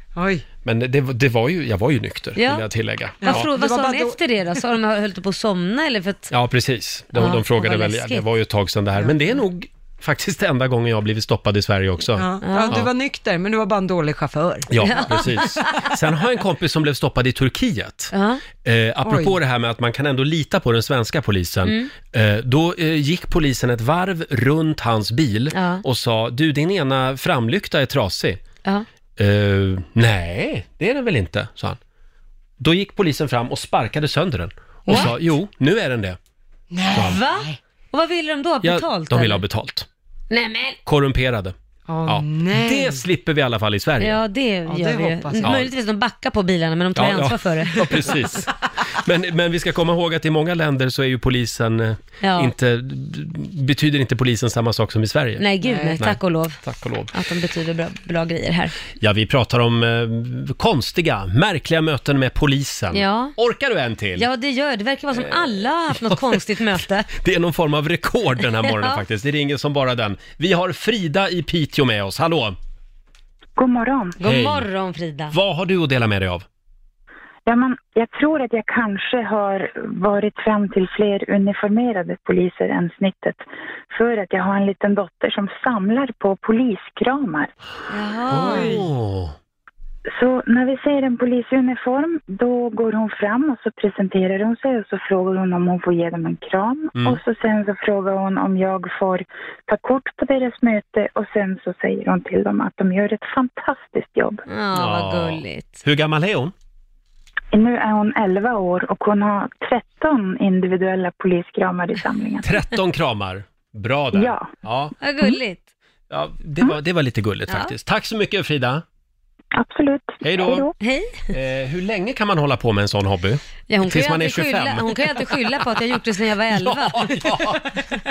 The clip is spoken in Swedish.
Oj. Men det, det var ju, jag var ju nykter, Ja. vill jag tillägga. Vad, frå- vad Det var sa bara de då- efter det då? Sa de att de höll typ på att somna eller för att... Ja, precis. De, Ja, de frågade vad väl, läskigt. det var ju ett tag sedan det här. Men det är nog faktiskt enda gången jag har blivit stoppad i Sverige också. Ja. Ja, du var nykter, men du var bara en dålig chaufför. Ja, precis. Sen har jag en kompis som blev stoppad i Turkiet. Ja. Eh, apropå Oj. det här med att man kan ändå lita på den svenska Mm. Mm. polisen. Eh, då eh, gick polisen ett varv runt hans bil Ja. och sa, du din ena framlykta är trasig. Ja. Eh, nej, det är den väl inte, sa han. Då gick polisen fram och sparkade sönder den. Och sa, jo, nu är den det. Va? Och vad ville de då? Ha Ja, betalt? de vill ha eller? betalt. Nej men! Korrumperade. Åh, ja. nej. Det slipper vi i alla fall i Sverige. Ja, det gör det hoppas vi ju. jag. Möjligtvis de backar på bilarna, men de tar ju ansvar ja. för det. Ja, precis. Men, men vi ska komma ihåg att i många länder så är ju polisen eh, Ja. inte, betyder inte polisen samma sak som i Sverige. Nej, gud nej. Tack och lov Tack och lov. att de betyder bra, bra grejer här. Ja, vi pratar om eh, konstiga, märkliga möten med polisen. Ja. Orkar du en till? Ja, det gör det. verkar vara Eh. som alla har haft något konstigt möte. Det är någon form av rekord den här morgonen Ja. faktiskt. Det ringer som bara den. Vi har Frida i Piteå med oss. Hallå! God morgon. God Hej. morgon, Frida. Vad har du att dela med dig av? Ja, men jag tror att jag kanske har varit fram till fler uniformerade poliser än snittet. För att jag har en liten dotter som samlar på poliskramar. Åh. Så när vi ser en polis i uniform, då går hon fram och så presenterar hon sig och så frågar hon om hon får ge dem en kram. Mm. Och så sen så frågar hon om jag får ta kort på deras möte och sen så säger hon till dem att de gör ett fantastiskt jobb. Ja, vad gulligt. Hur gammal är hon? Nu är hon 11 år och hon har 13 individuella poliskramar i samlingen. 13 kramar. Bra där. Ja. ja. Mm. Vad gulligt. Ja, det var, det var lite gulligt Ja. faktiskt. Tack så mycket Frida. Absolut. Hej då. Hej. Eh, hur länge kan man hålla på med en sån hobby? Ja, hon, kan Tills ju man är alltid 25? skylla, hon kan ju alltid skylla på att jag gjort det sedan jag var 11. Ja,